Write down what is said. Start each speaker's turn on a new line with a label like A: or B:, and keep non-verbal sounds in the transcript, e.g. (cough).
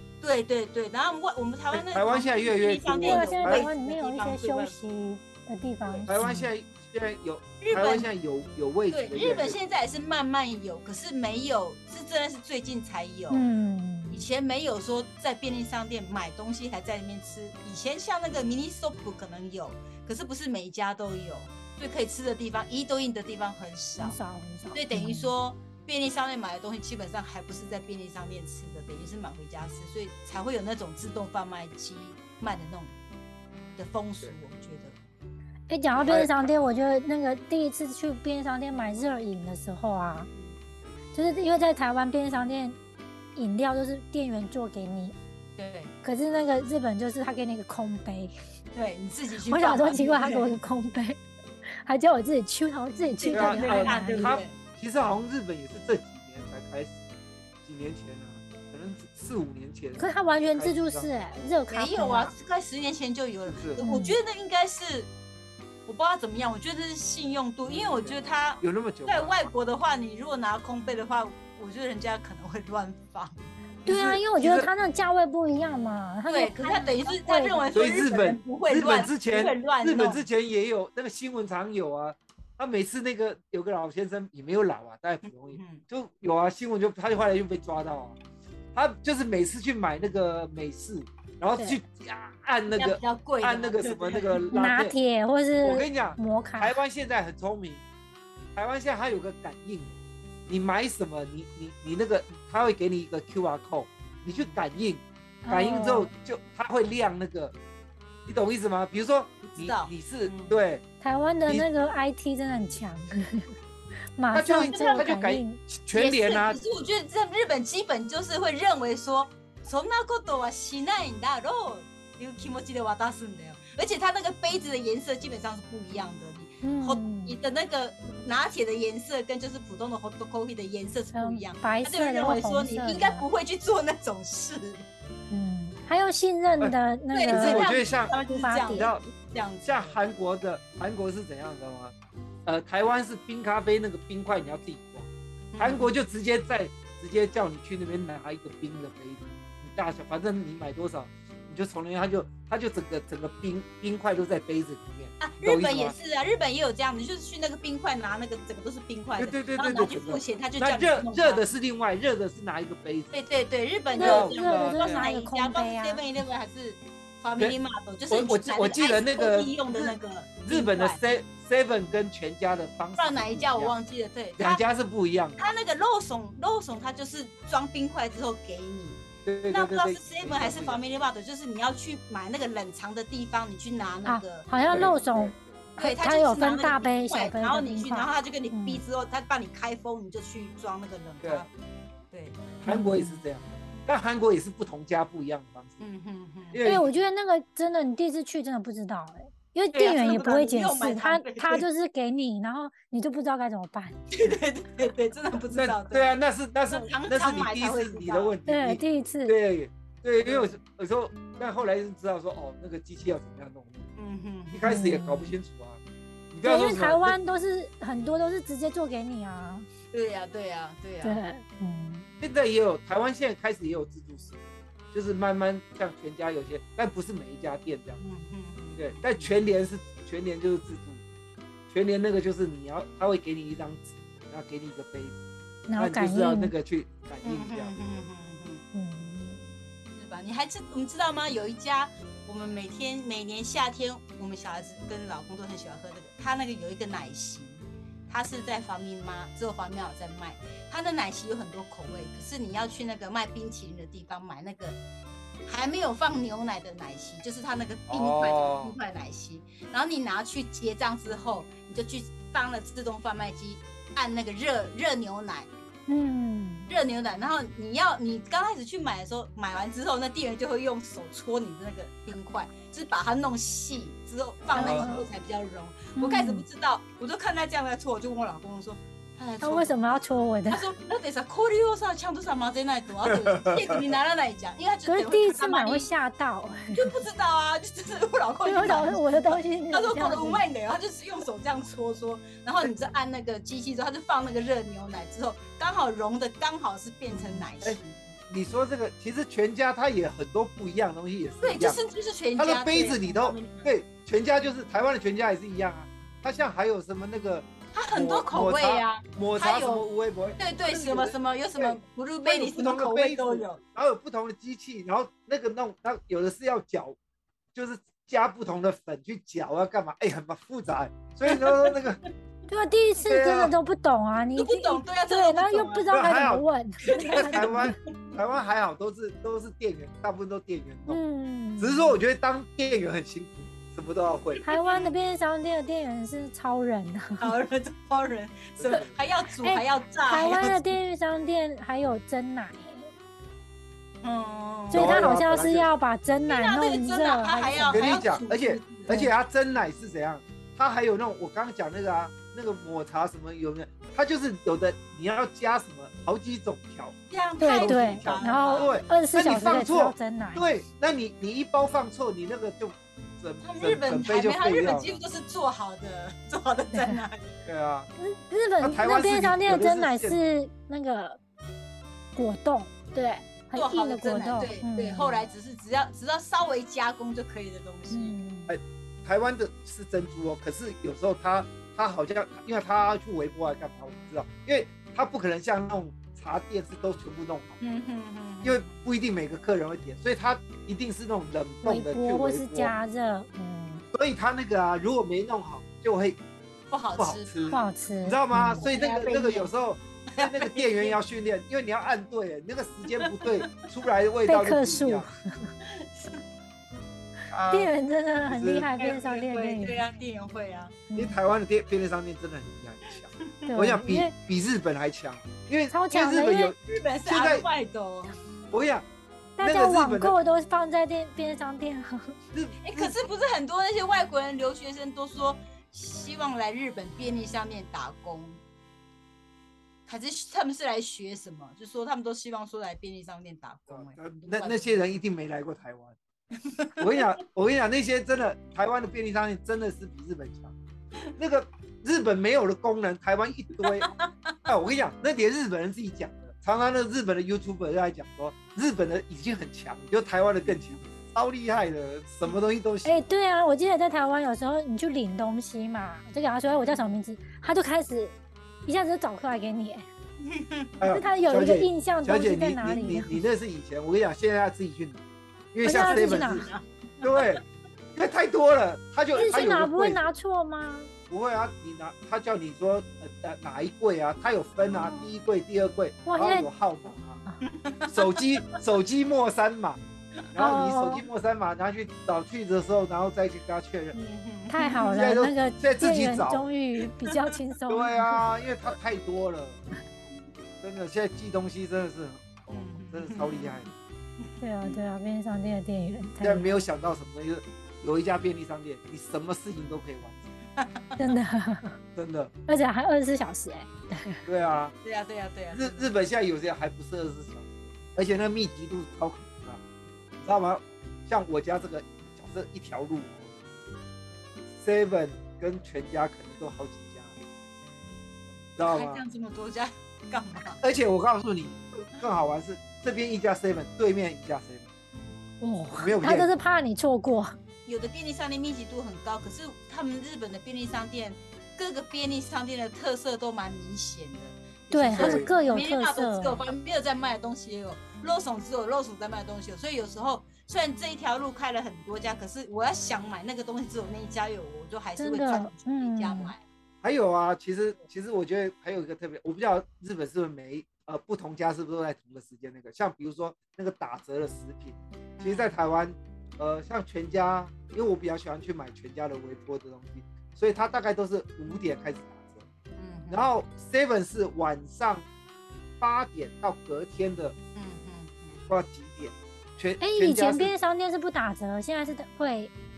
A: 对对对，然后外我们台湾那
B: 台湾现在越来越多
A: 商
C: 因
A: 店
C: 为
B: 了
C: 现在
B: 还
C: 台湾里面有一些休息的地方。
B: 台湾现
C: 在
B: 在现在有
A: 日
B: 台湾现
A: 本
B: 在有有位置
A: 对
B: 的越来
A: 日
B: 越
A: 本
B: 多
A: 现在也是慢慢有，可是没有是真的是最近才有，
C: 嗯，
A: 以前没有说在便利商店买东西还在里面吃，以前像那个 mini s o p 可能有，可是不是每一家都有，所以可以吃的地方一对应的地方很少
C: 很，少很少。
A: 所以等于
C: 嗯
A: 说。便利商店买的东西基本上还不是在便利商店吃的，等于是买回家吃，所以才会有那种自动贩卖机卖的那种的风俗，我觉得。
C: 哎，讲到便利商店，我觉得那个第一次去便利商店买热饮的时候啊，就是因为在台湾便利商店饮料都是店员做给你，
A: 对
C: 可是那个日本就是他给你一个空杯，
A: 对，你自己去
C: 我
A: 放
C: 想
A: 嘛
C: 说奇怪，他
A: 对
C: 给我
A: 不
C: 一
A: 对
C: 个空杯，还叫我自己去，然后自己去
A: 对
B: 啊
C: 到
A: 啊
C: 底
B: 对
C: 要
B: 啊
C: 在
A: 对
C: 哪
A: 啊，
C: 里
A: 对不
B: 他
A: 对？
B: 其实好像日本也是这几年才开始，几年前啊，可能四五年前。
C: 可是它完全自助式哎、热咖
A: 没
C: 啡
A: 有啊，，快十年前就有了。
B: 是嗯不是
A: 我觉得那应该是，我不知道怎么样，我觉得是信用度，因为我觉得他
B: 有那么久吗？
A: 在外国的话，你如果拿空杯的话，我觉得人家可能会乱放。
C: 对啊，
B: 就是
C: 因为我觉得
B: 就是
C: 它那个价位不一样嘛，它那
A: 对，
C: 个
A: 可是他等于是他认为说
B: 所以日
A: 本人
B: 本
A: 不会
B: 日
A: 乱，
B: 本之
A: 不会
B: 前
A: 乱
B: 日本
A: 弄
B: 之前也有那个新闻常有啊，他每次那个有个老先生也没有老啊，但也不容易，
A: 嗯，
B: 就有啊新闻就他就后来就被抓到啊，他就是每次去买那个美式，然后
C: 对
B: 去啊按那
A: 人家
B: 个
A: 比较贵的嘛，
B: 按那个什么那
A: 对不对
B: 个拉
C: 拿
B: 面，
C: 铁或
B: 我跟
C: 是
B: 你讲，
C: 摩卡
B: 台，湾现在很聪明，台湾现在它有个感应，你买什么，你你你那个，它会给你一个 QR code，你去感应，感应之后
C: 哦
B: 就它会亮那个，你懂意思吗？比如说
A: 知
B: 你
A: 道
B: 你是
A: 嗯
B: 对，
C: 台湾的
B: 你
C: 那个 IT 真的很强， (laughs) 马啊
B: 它就
C: 上就有
B: 它就感
C: 应
B: 应，全
A: 也
B: 联
A: 是
B: 啊
A: 可，是我觉得在日本基本就是会认为说，そんなことはしないんだろう。いう気持ちで渡すんだよ。而且它那个杯子的颜色基本上是不一样的，你后
C: 嗯
A: 你，的那个拿铁的颜色跟就是普通的 hot coffee 的颜色是不
C: 嗯
A: 一样。
C: 白
A: 他就
C: 色的
A: 会认
C: 或
A: 为说
C: 红
A: 你
C: 色的，
A: 应该不会去做那种事，
C: 嗯，还有信任的那
A: 哎对
B: 可是
A: 这
B: 我
A: 样
B: 觉
C: 个
B: 得像
A: 他们就是这
C: 发
A: 样
C: 点
B: 你知道
A: 这样子
B: 像韩国的韩国是怎样的吗？呃，台湾是冰咖啡那个冰块你要自己挖。
A: 嗯
B: 韩国就直接在直接叫你去那边拿一个冰的杯子，你大小反正你买多少，你就从那边他就他就整个整个冰冰块都在杯子里面。
A: 啊， (laughs)
B: 懂意
A: 日
B: 思
A: 本也
B: 吗
A: 是啊，日本也有这样子，就是去那个冰块拿那个整个都是冰块的，
B: 对对对
A: 然后
B: 对
A: 拿
B: 对
A: 去
B: 对
A: 付钱，他就叫
B: 那
A: 你
B: 热
A: 弄
B: 热
A: 它
B: 的是另外，热的是拿一个杯子。
A: 对对对，日本就
B: 热
A: 有这
B: 热
A: 样
B: 的就
A: 子，不
B: 是
A: 是
B: 拿
A: 哪
C: 一个
A: 一家，
C: 空
A: 不知道
C: 杯
A: 是
C: 啊
A: Seven Eleven 还是 Family Mart，就是
B: 我我记我记得那个
A: 利用的那个
B: (laughs) 日本的
A: 冰块
B: Se- Seven 跟全家的方式
A: 不知道哪一家我
B: 了，
A: 忘记了，对，
B: 两
A: 他
B: 家是不一样的。
A: 他那个肉松肉松，它就是装冰块之后给你，
B: 对对对
A: 那不
B: 对
A: 知道
B: 对
A: 是 Seven 还是 Family Mart，就是你要去买那个冷藏的地方，你去拿那
C: 啊
A: 个，。
C: 好像肉松，
A: 对，
C: 它
A: 他就是
C: 有
A: 拿那
C: 分
A: 个
C: 大
A: 冰
C: 杯、小
A: 块
C: 杯的
A: 然后你
C: 冰
A: 去，
C: 块
A: 然后他就跟你
C: 嗯
A: 逼之后，他帮你开封，你就去装那个冷
B: 对
A: 咖。对，
B: 韩国也是这样。但韩国也是不同家不一样的方式，
A: 嗯哼哼，
B: 因
C: 对，
B: 为
C: 我觉得那个真的，你第一次去真的不知道哎、因为
A: 对
C: 店
A: 啊真
C: 员
A: 的
C: 也
A: 不
C: 不
A: 知道
C: 会
A: 你没
C: 解
A: 有买
C: 释，
A: 到
C: 他
A: 对
C: 他
A: 对
C: 就是给你，然后你就不知道该怎么办。
A: (laughs) (laughs) 对对对对，真的不知
B: 那。
A: 道
B: 对啊，那是那是
A: 那常
B: 那是
A: 常
B: 你
A: 买
B: 第一
A: 才会
B: 次
A: 知
B: 你
A: 道
B: 的问题，
C: 对，
B: 你
C: 第一次，
B: 对对，因为我是有时候，但后来就知道说哦，那个机器要怎么样弄，
A: 嗯哼
B: 一
A: 哼，
B: 开始也搞不清楚啊。你不要说
C: 对，因为
B: 什么
C: 台湾都是很多都是直接做给你啊。
A: 对呀对呀对啊
C: 对
A: 呀，，
C: 嗯，
B: 现在也有台湾现在开始也有自助式，就是慢慢像全家有些，但不是每一家店这样。
A: 嗯哼哼，
B: 对，但全联是全联就是自助，全联那个就是你要他会给你一张纸，然后给你一个杯子，
C: 然
B: 那
C: 后
B: 你就
C: 感
B: 是要
C: 应，
B: 那个去感
A: 嗯
B: 应
A: 哼
B: 这样
A: 哼。哼哼哼。
C: 嗯，
A: 是吧？你还知你知道吗？有一家，我们每天每年夏天，我们小孩子跟老公都很喜欢喝那个，他那个有一个奶昔，他是在房明妈，只有房明妈有在卖。他的奶昔有很多口味，可是你要去那个卖冰淇淋的地方买那个还没有放牛奶的奶昔，就是他那个冰块
B: 哦
A: 冰块奶昔，然后你拿去结账之后，你就去放了自动贩卖机按那个热热牛奶。
C: 嗯，
A: 热牛奶，然后你要你刚开始去买的时候，买完之后，那店员就会用手搓你的那个冰块，就是把它弄细之后放在一起
B: 哦
A: 后才比较融。
C: 嗯
A: 我开始不知道，我就看他这样在搓，我就问我老公说，他在
C: 他
A: 搓
C: 为什么要戳我
A: (laughs)
C: 的
A: 他？说那得啥，考虑我上啊枪都上麻在那啊多，然后叶子你拿到那一家，啊因为他觉
C: 可
A: 得
C: 是第一次买会吓到，
A: 就不知道啊，就是我老公
C: 因为我想说我的东西是
A: 他说
C: 这
A: 可
C: 样
A: 能
C: 子
A: 五万的，他就是用手这样搓搓，然后你再按那个机器之后，他就放那个热牛奶之后，刚好融的刚好是变成奶昔
B: 哎。你说这个，其实全家它也很多不一样的东西，也是
A: 对，
B: 一
A: 就
B: 样。
A: 是就是全
B: 它
A: 家。
B: 的杯子里头
A: 对，
B: 对，全家就是台湾的全家也是一样啊。它像还有什么那个
A: 它很多口味啊，
B: 抹
A: 它
B: 茶
A: 有
B: 什么无微博，
A: 对对，
B: 它是
A: 什么什么有什么葫芦贝
B: 它有
A: 里
B: 不
A: 什么
B: 同的
A: 口味
B: 杯
A: 都
B: 子
A: 有。
B: 然后有不同的机器，然后那个弄，那有的是要搅，就是加不同的粉去搅啊，干嘛？哎，很麻复杂。所以说那
A: (laughs)
B: 个
C: 对啊，第一次
B: 对啊
C: 真的都不懂啊，你
A: 都不
C: 一
A: 懂对啊真的
C: 对，
A: 不
C: 然后又
A: 懂啊
C: 不知道
B: 那
C: 该
B: 还
C: 怎么
B: 好
A: (laughs)
C: 问，
B: 在台湾， (laughs) 台湾还好，都是都是店员，大部分都店员弄。
C: 嗯，
B: 只是说，我觉得当店员很辛苦，什么都要
A: 嗯
B: 会。
C: 台湾的便利商店的店员是超人啊，
A: (laughs) 好人超人， (laughs) 什么还要煮
C: 哎
A: 还要炸，还
C: 台
A: 要
C: 湾的便利商店还有蒸奶欸，
A: 嗯，啊
C: 所以
B: 有啊
C: 他
B: 有啊
C: 好像
B: 本来
C: 是
B: 就
C: 要把蒸奶
A: 那个
C: 弄
A: 真
C: 热，
A: 的他还要
B: 我跟
A: 还
B: 你
A: 要
B: 讲
A: 煮，
B: 而且而且
A: 对
B: 它蒸奶是怎样？它还有那种我刚刚讲那个啊，那个抹茶什么有没有？它就是有的你要加什么好几种调。
A: 这样
C: 对
A: 太
C: 对
A: 复杂了
C: 然后
B: 对
C: 二十四
B: 那你
C: 小时
B: 放
C: 内吃
B: 错
C: 到蒸奶，
B: 对，那你你一包放错，你那个就整
A: 他们日
B: 整整
A: 本
B: 杯
A: 还
B: 就
A: 没，他
B: 废
A: 日
B: 掉
A: 本
B: 了
A: 几。乎都是做好的，做好的在那里。
B: 对啊，
C: 日日
B: 那
C: 本
B: 台湾是
C: 那便利商店的
B: 有的是
C: 蒸奶
B: 现
C: 是那个果冻，对，很
A: 做好
C: 硬
A: 的
C: 果
A: 真的，
C: 冻，
A: 对
C: 嗯
A: 对，后来只是只要只要稍微加工就可以的东西。
C: 嗯
B: 哎台湾的是珍珠哦，可是有时候它它好像因为它要去微波啊干嘛，我不知道，因为它不可能像那种茶店是都全部弄好，
A: 嗯哼哼
B: 因为不一定每个客人会点，所以它一定是那种冷
C: 微
B: 冻的去
C: 波
B: 微
C: 或
B: 波，
C: 是加热，嗯，
B: 所以它那个啊如果没弄好就会
A: 不好
B: 不好
A: 吃，
B: 吃
C: 不。好吃，
B: 你知道吗？啊
C: 嗯
B: 所以那
A: 还要
B: 个
A: 被
B: 那个
A: 念
B: 有时候那个店员也要训练，因 (laughs) 为你要按对，那个时间不对，出来的味
C: 被
B: 道就
C: 克
B: 不一
C: 数
B: 样。啊，
C: 店员真的很
B: 就是
C: 厉害，便利商店
A: 对
C: 店
A: 对
C: 员，嗯
A: 啊，店员会啊，
B: 因为台湾的店便利商店真的很厉害，很强。
C: 对
B: 我想
C: 因
B: 比
C: 为
B: 比日本还强，因为
C: 超
B: 因为
C: 强的
B: 日本
C: 因为
B: 有，
A: 日本是
B: 现在
A: 阿外的哦。
B: 我想
C: 大
B: 那
C: 家
B: 个日
C: 网
B: 本的
C: 购都放在店便利商店喝，
B: 日
A: 哎，可是不是很多那些外国人留学生都说希望来日本便利商店打工，还是他们是来学什么？就说他们都希望说来便利商店打
C: 哦
A: 工。哎，
B: 呃那那些人一定没来过台湾。 (laughs) 我跟你讲，我跟你讲，那些真的台湾的便利商店真的是比日本强。那个日本没有的功能，台湾一堆。 (laughs) 哎，我跟你讲，那连日本人自己讲的，常常那日本的 YouTuber 在讲说，日本的已经很强，就台湾的更强，超厉害的，什么东西都行。
C: 哎，对啊，我记得在台湾有时候你去领东西嘛，就给他说哎我叫什么名字，他就开始一下子就找出来给你，哎
B: 哎
C: 就
B: 呦
C: 他有
B: 小
C: 一个
B: 姐
C: 印象
B: 小
C: 东
B: 姐，
C: 西
B: 你
C: 在哪
B: 你
C: 里
B: 你。你那是以前，我跟你讲，现在要自己去拿，因为
C: 好
B: 像
C: 像要自己
B: Seven 是，对，因为太多了，他就
C: 自
B: 他
C: 己去
B: 有的
C: 拿不会
B: 柜
C: 拿错吗？
B: 不会啊，你拿他叫你说呃哪哪一柜啊，他有分啊，第一柜、第二柜，
C: 哦哇
B: 然后
C: 现在哦
B: 有号码啊，手机
C: (laughs)
B: 手机末三码，然后你手机末三码拿去找去的时候，然后再去跟他确
C: 嗯
B: 认。
C: 太
B: (laughs)
C: 好
B: 现
C: 了，
B: 在都
C: 那个
B: 现在自己
C: 店员
B: 找
C: 终于比较轻
B: (laughs)
C: 松。
B: 对，啊，因为他
C: 嗯 (laughs)
B: 太多了，真的现在寄东西真的是，哦，真的超厉害的。
C: 对啊，对啊，便利商店的店员，太
B: 但
C: 厉
B: 没有想到什么东西，就是有一家便利商店，你什么事情都可以完成，
C: 害真的，
B: 真的。
C: 而且还二十四小时哎、
B: 对啊，
A: 对呀、对呀、对呀、
B: 日日本现在有些还不是二十四小时，而且那密集度超可怕，你知道吗？像我家这个，假设一条路，seven 跟全家可能都好几家，你知道
A: 还
B: 吗？
A: 啊这样这么多家干嘛？
B: 而且我告诉你，更好玩是这边一家 seven，对面一家 seven，
C: 哦，
B: 没有
C: 他
B: 骗
C: 就
B: 你。
C: 是怕你错过，
A: 有的便利商店密集度很高，可是他们日本的便利商店，各个便利商店的特色都蛮明显的。
C: 对，
A: 就是
C: 他们各有
A: 每天
C: 特
A: 大都只有
C: 色，
A: 方便在卖的东西也有，肉松只有肉松在卖的东西有，所以有时候虽然这一条路开了很多家，可是我要想买那个东西只有那一家有，我就还是会
C: 真的
A: 转去哦那一家买。
B: 还有啊，其实其实我觉得还有一个特别，我不知道日本是不是每呃不同家是不是都在同个时间那个，像比如说那个打折的食品，其实，在台湾，呃，像全家，因为我比较喜欢去买全家的微波的东西，所以它大概都是五点开始打折，
A: 嗯，
B: 然后 Seven 是晚上八点到隔天的
A: 嗯嗯嗯，
B: 不知道几点，全
C: 哎、
B: 全
C: 以
B: 家
C: 前
B: 是
C: 便利商店是不打折，现在是会